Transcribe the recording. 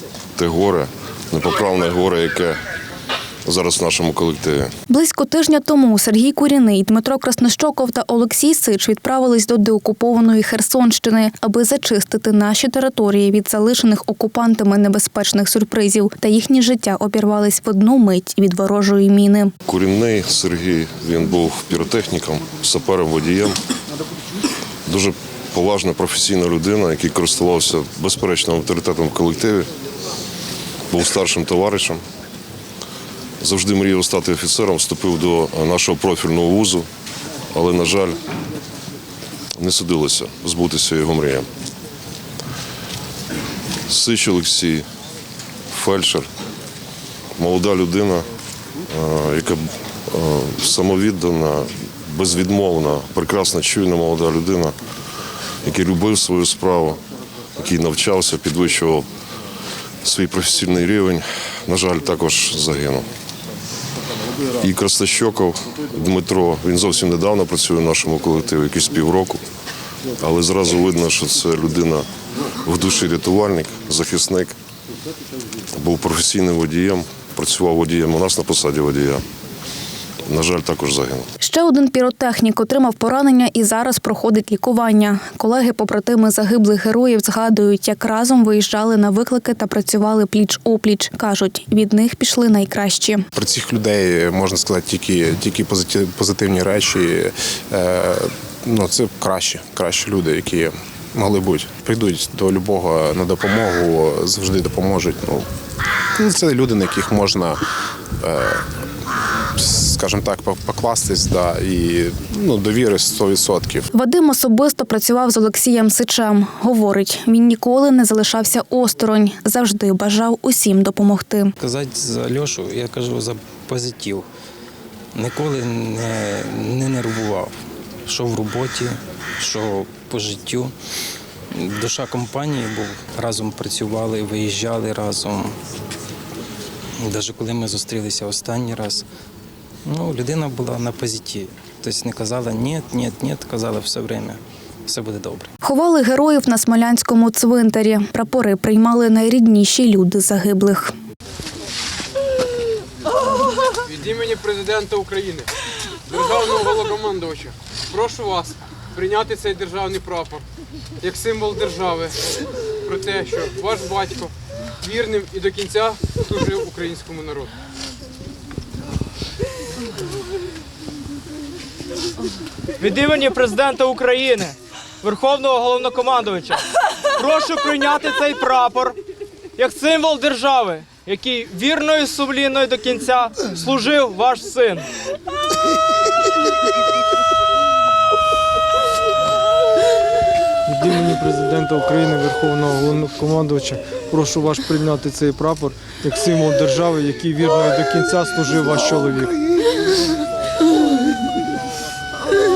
те горе, непоправне горе, яке зараз в нашому колективі. Близько тижня тому Сергій Куріний, Дмитро Краснощоков та Олексій Сич відправились до деокупованої Херсонщини, аби зачистити наші території від залишених окупантами небезпечних сюрпризів. Та їхнє життя обірвались в одну мить від ворожої міни. Курінний Сергій, він був піротехніком, сапером водієм. Дуже поважна професійна людина, який користувався безперечним авторитетом в колективі, був старшим товаришем. Завжди мріяв стати офіцером, вступив до нашого профільного вузу, але, на жаль, не судилося збутися його мріям. Сич Олексій, фельдшер, молода людина, е, яка е, самовіддана, безвідмовна, прекрасна, чуйна молода людина, який любив свою справу, який навчався, підвищував свій професійний рівень. На жаль, також загинув. І Крастащоков Дмитро, він зовсім недавно працює в нашому колективі, якісь півроку. Але зразу видно, що це людина в душі рятувальник, захисник, був професійним водієм, працював водієм у нас на посаді водія. На жаль, також загинув. Ще один піротехнік отримав поранення і зараз проходить лікування. Колеги побратими загиблих героїв згадують, як разом виїжджали на виклики та працювали пліч опліч. кажуть, від них пішли найкращі. Про цих людей можна сказати тільки, тільки позитив- позитивні речі. Е, ну, це кращі, кращі люди, які могли бути. Прийдуть до любого на допомогу, завжди допоможуть. Ну, ну, це люди, на яких можна, е, скажімо так, по- покластись, да, і ну, довіри 100%. Вадим особисто працював з Олексієм Сичем. Говорить, він ніколи не залишався осторонь, завжди бажав усім допомогти. Казати за Льошу, я кажу за позитив. Ніколи не, не нервував. Що в роботі, що по життю. Душа компанії був. Разом працювали, виїжджали разом. Навіть коли ми зустрілися останній раз, ну, людина була на позитиві. Тобто не казала ні, ні, ні, казала все время, все буде добре. Ховали героїв на Смолянському цвинтарі. Прапори приймали найрідніші люди загиблих. Від імені президента України, державного головнокомандувача, прошу вас прийняти цей державний прапор як символ держави про те, що ваш батько вірним і до кінця служив українському народу. Від імені президента України, Верховного головнокомандувача, прошу прийняти цей прапор як символ держави, який вірно і сумлінно до кінця служив ваш син. Від імені президента України, Верховного Головнокомандувача, прошу вас прийняти цей прапор як символ держави, який вірно і до кінця служив ваш чоловік.